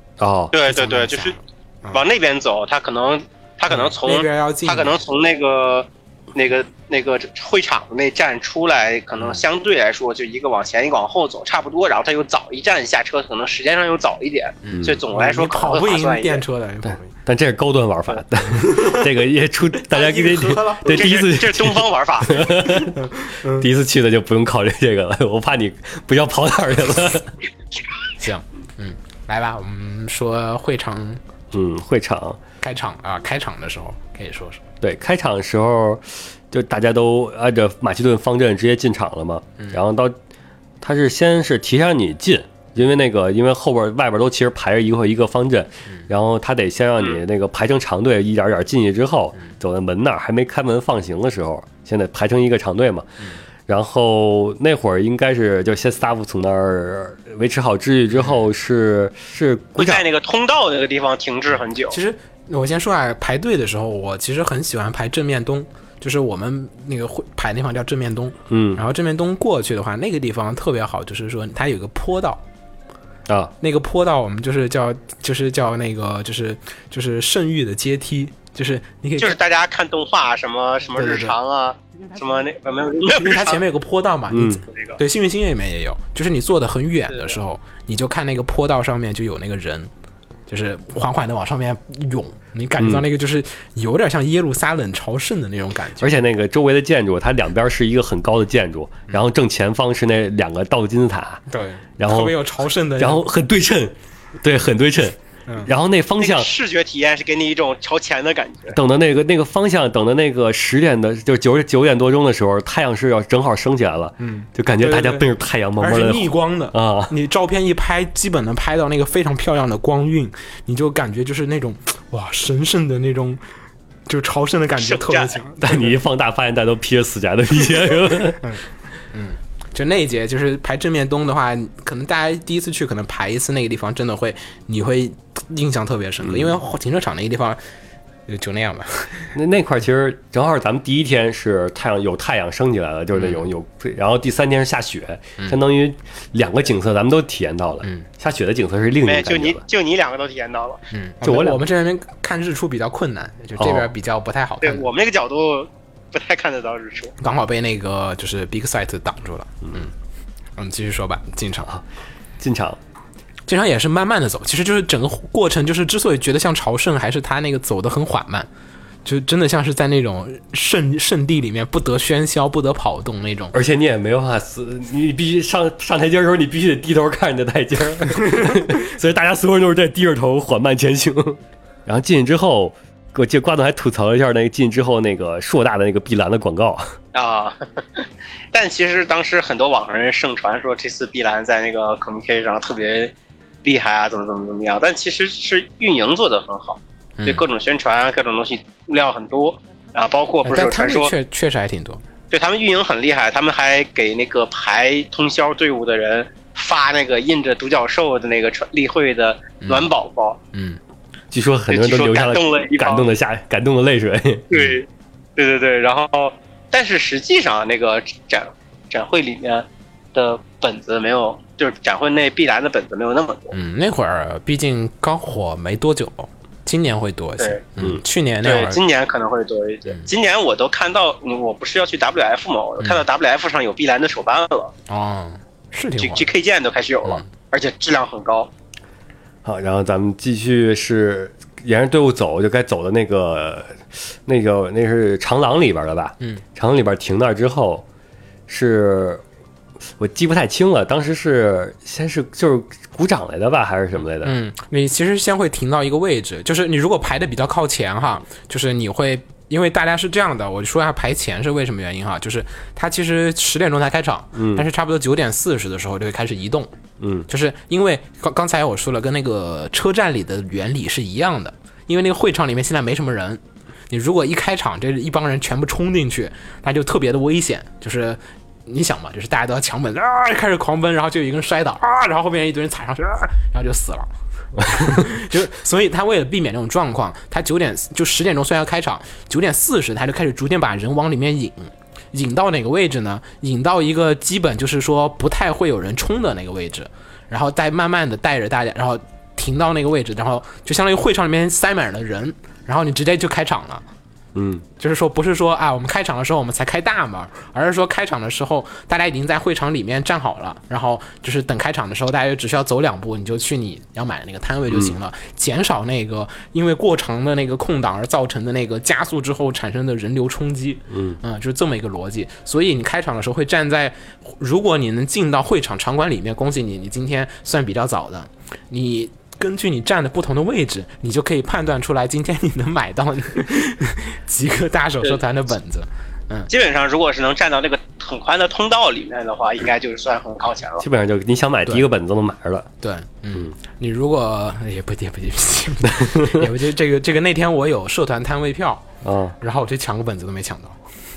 哦，对对对，就是往那边走，他可能他可能从嗯那边要进，他可能从那个那个那个会场那站出来，可能相对来说就一个往前一个往后走差不多，然后他又早一站下车，可能时间上又早一点，所以总的来嗯说你跑不可能会划算赢一电点。车的，你跑不赢。但这是高端玩法， 这个也 出大家硬核了对这第一是次这是东方 玩法，第一次去的就不用考虑这个了，我怕你不知道跑哪儿去了。 行，嗯，来吧，我们说会场嗯，会场开场啊，开场的时候可以说说，对开场的时候，就大家都按照马其顿方阵直接进场了嘛。然后到他是先是提上你进，因为那个因为后边外边都其实排着一个一个方阵，然后他得先让你那个排成长队，一点点进去之后，走到门那儿还没开门放行的时候，先得排成一个长队嘛。然后那会儿应该是就先 staff 从那儿维持好秩序之后是是鼓会掌在那个通道那个地方停滞很久。其实我先说啊，排队的时候，我其实很喜欢排正面东，就是我们那个会排那方叫正面东。嗯然后正面东过去的话，那个地方特别好，就是说它有个坡道，啊，那个坡道我们就是叫就是叫那个就是就是圣域的阶梯，就是你可以就是大家看动画啊什么什么对对日对常啊，什么那呃没有因日为它前常面有个坡道嘛，嗯你那个对幸运星愿里面也有，就是你坐得很远的时候，你就看那个坡道上面就有那个人，就是缓缓的往上面涌，你感觉到那个就是有点像耶路撒冷朝圣的那种感觉。而且那个周围的建筑，它两边是一个很高的建筑，然后正前方是那两个倒金字塔，对，然后特别有朝圣的，然后很对称，对，很对称。嗯然后那方那向个，视觉体验是给你一种朝前的感觉。等到那个那个方向，等到那个十点的，就九九点多钟的时候，太阳是要正好升起来了，嗯，就感觉大家对对对奔着太阳慢而慢且的逆光的啊你照片一拍，基本能拍到那个非常漂亮的光晕，你就感觉就是那种哇神圣的那种，就朝圣的感觉圣特别战强。但你一放大，发现大家都披着死宅的皮鞋， 是吧就那一节，就是排正面东的话，可能大家第一次去，可能排一次那个地方，真的会你会印象特别深刻，因嗯为停车场那个地方就就那样吧。那那块儿其实正好咱们第一天是太阳有太阳升起来了，就是那嗯种有，然后第三天是下雪，相当于两个景色咱们都体验到了。下雪的景色是另一种嗯没，感觉就你了。就你两个都体验到了。嗯就我俩哦我们这边看日出比较困难，就这边比较不太好对看，我们那个角度不太看得到日出。刚好被那个就是 big site 挡住了。嗯，我们继续说吧，进场。啊进场，经常也是慢慢的走，其实就是整个过程，就是之所以觉得像朝圣，还是他那个走的很缓慢，就真的像是在那种圣圣地里面不得喧嚣、不得跑动那种。而且你也没办法死，你必须上上台阶的时候，你必须得低头看你的台阶儿， 所以大家所有人都是在低着头缓慢前行。然后进去之后，我记得瓜总还吐槽了一下那个进去之后那个硕大的那个碧蓝的广告，啊， 但其实当时很多网上人盛传说这次碧蓝在那个 communication 上特别厉害啊，怎么怎么怎么嗯嗯样，啊但其实是运营做得很好，对各种宣传、各种东西物料很多，啊，包括不是哎但哎有他传们说，确确实还挺多，对他们运营很厉害，他们还给那个排通宵队伍的人发那个印着独角兽的那个传例会的暖宝宝，嗯，据说很多人都流下了据说感动了一帮感动的下感动的泪水。嗯对，对对对，然后但是实际上啊那个展展会里面的本子没有，就是展会内必然的本子没有那么多，嗯，那会儿毕竟刚火没多久，今年会多一些对。嗯嗯，去年那会对，儿，今年可能会多一些。今年我都看到，嗯我不是要去 WF 吗？我嗯看到 WF 上有碧蓝的手办了、哦，是 g 挺火 G。K 键都开始有嗯了、而且质量很高。好，然后咱们继续是沿着队伍走，就该走的那个那个那是长廊里边了吧？嗯，长廊里边停那儿之后，是我记不太清了，当时是先是就是鼓掌来的吧，还是什么来的？嗯，你其实先会停到一个位置，就是你如果排的比较靠前哈，就是你会。因为大家是这样的，我说一下排前是为什么原因哈，就是它其实十点钟才开场，嗯、但是差不多九点四十的时候就会开始移动，嗯，就是因为刚刚才我说了，跟那个车站里的原理是一样的，因为那个会场里面现在没什么人，你如果一开场这一帮人全部冲进去，那就特别的危险，就是。你想嘛，就是大家都要抢本啊，开始狂奔，然后就有一个人摔倒啊，然后后面一堆人踩上去，啊，然后就死了。就是，所以他为了避免这种状况，他九点就十点钟虽然要开场，九点四十他就开始逐渐把人往里面引，引到哪个位置呢？引到一个基本就是说不太会有人冲的那个位置，然后再慢慢的带着大家，然后停到那个位置，然后就相当于会场里面塞满了人，然后你直接就开场了。嗯，就是说不是说啊，我们开场的时候我们才开大门，而是说开场的时候大家已经在会场里面站好了，然后就是等开场的时候，大家就只需要走两步，你就去你要买的那个摊位就行了，减少那个因为过长的那个空档而造成的那个加速之后产生的人流冲击。嗯，啊、就是这么一个逻辑。所以你开场的时候会站在，如果你能进到会场场馆里面，恭喜你，你今天算比较早的。你根据你站的不同的位置，你就可以判断出来今天你能买 到几个大手收摊的本子。嗯基本上，如果是能站到那个很宽的通道里面的话，应该就是算很靠前了。基本上就你想买第一个本子都能买着了。对，嗯，你如果也不也不也不 也不就这个这个那天我有社团摊位票，啊、然后我就抢个本子都没抢到。